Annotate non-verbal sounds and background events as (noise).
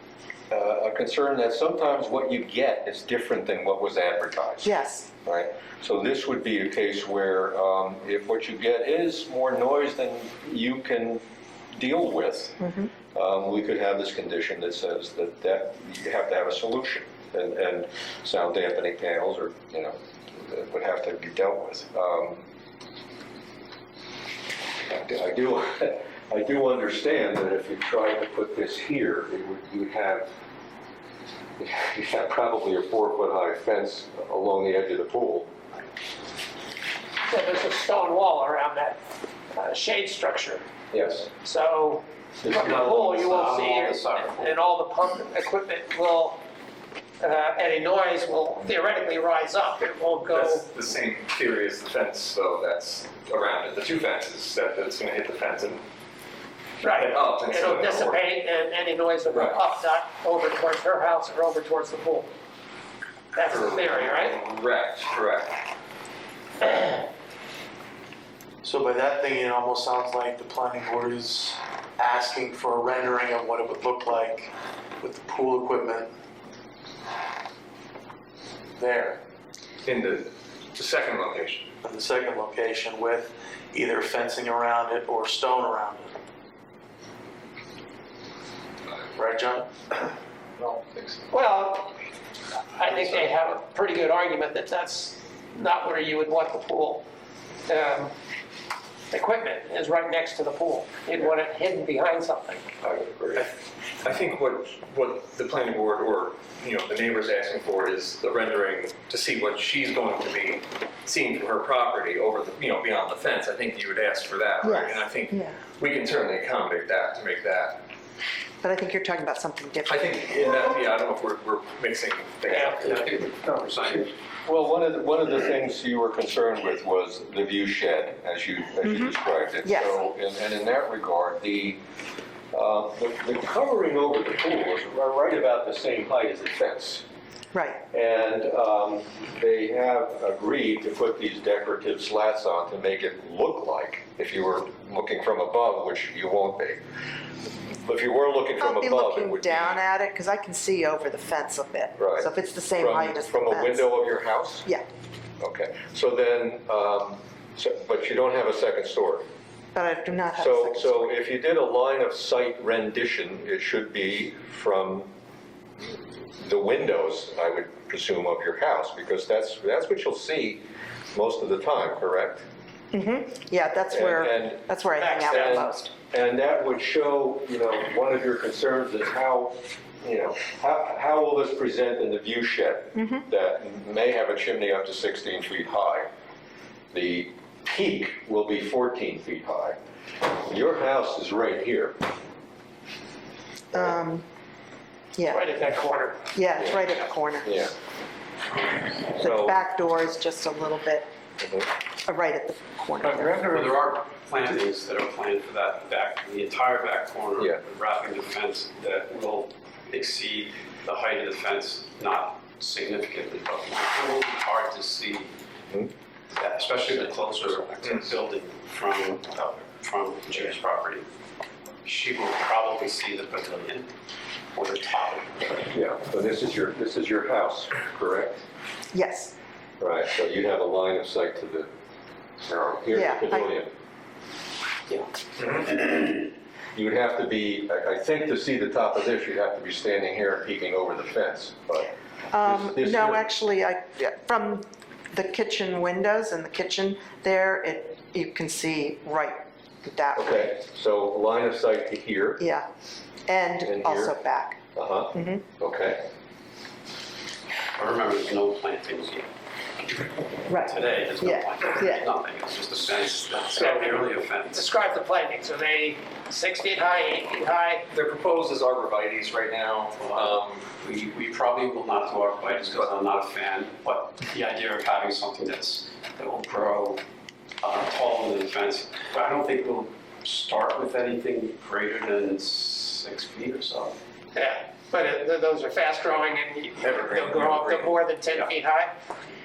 uh, a concern that sometimes what you get is different than what was advertised. Yes, Right? So this would be a case where um, if what you get is more noise than you can deal with, um, we could have this condition that says that, that you have to have a solution. And, and sound dampening panels or, you know, that would have to be dealt with. Um, I do- I do, (laughs) I do understand that if you tried to put this here, it would, you'd have, (laughs) you'd have probably a four-foot-high fence along the edge of the pool. So there's a stone wall around that uh, shade structure. Yes. So from There's the no- pool, you it's will not see, all the summer and- and all the pump equipment will, uh, any noise will theoretically rise up. It won't go, That's the same theory as the fence, though, that's around it, the two fences, that it's gonna hit the fence and. right, and up instead it'll of over. dissipate and any noise will go Right. up, not over towards her house or over towards the pool. That's the theory, right? Correct, correct. So by that thing, it almost sounds like the planning board is asking for a rendering of what it would look like with the pool equipment there, In the, the second location. in the second location with either fencing around it or stone around it. Right, John? Well, I think they have a pretty good argument that that's not where you would want the pool. um, Equipment is right next to the pool. You'd want it hidden behind something. I would agree. I think what, what the planning board or, you know, the neighbor's asking for is the rendering to see what she's going to be seeing from her property over the, you know, beyond the fence. I think you would ask for that, right? Yes, And I think yeah. we can certainly accommodate that to make that. but I think you're talking about something I different. think in that, yeah, I don't know if we're, we're mixing things up. Yeah. Well, one of, the- one of the things you were concerned with was the view shed, as you, as you described it. Mm-hmm. Yes. So, and- And in that regard, the, uh, the the covering over the pool is right about the same height as the fence. Right, And um, they have agreed to put these decorative slats on to make it look like, if you were looking from above, which you won't be. If you were looking from I'll be above, it looking would be. down at it, because I can see over the fence a bit. Right. So if it's the same from- height as the fence. From a window of your house? Yeah, Okay, so then, um, so- but you don't have a second story. but I do not have a So, second story. so if you did a line of sight rendition, it should be from the windows, I would presume, of your house, because that's, that's what you'll see most of the time, correct? Yeah, that's and- where, and- that's where I hang out And- the most. And that would show, you know, one of your concerns is how, you know, how, how will this present in the view shed? Mm-hmm. That may have a chimney up to 16 feet high. The peak will be 14 feet high. Your house is right here. Um, Yeah, Right at that corner. yeah, it's right at the corner. Yeah. The So- back door is just a little bit, Mhm. uh, right at the corner But there. remember, there are plantings that are planned for that back, the entire back corner. Yeah. Wrapping the fence that will exceed the height of the fence, not significantly, but it will be hard to see, that, especially the closer building from, uh, from Jim's property. She will probably see the pavilion or the top of the pavilion. Yeah, so this is your, this is your house, correct? Yes, Right, so you have a line of sight to the, here's Yeah, I- the pavilion. You would have to be, I, I think to see the top of this, you'd have to be standing here and peeking over the fence, but. Um, this- this no, here- actually, I, from the kitchen windows and the kitchen there, it, you can see right that way. Okay, so line of sight to here. Yeah, And and here. also back. Uh-huh, Mm-hmm. okay. But remember, there's no plantings yet. Right. Today, there's no Yeah, plantings, yeah. there's nothing, it's just a fence, it's barely a fence. Describe the plantings. Are they six feet high, eight feet high? They're proposed as arborvitae's right now. Um, We, we probably will not do arborvitae's because I'm not a fan, but the idea of having something that's, that will grow uh, taller than the fence, but I don't think we'll start with anything greater than six feet or so. Yeah, but it- th- those are fast growing and you- Evergreen, they'll grow up to evergreen. more than 10 Yeah. feet high.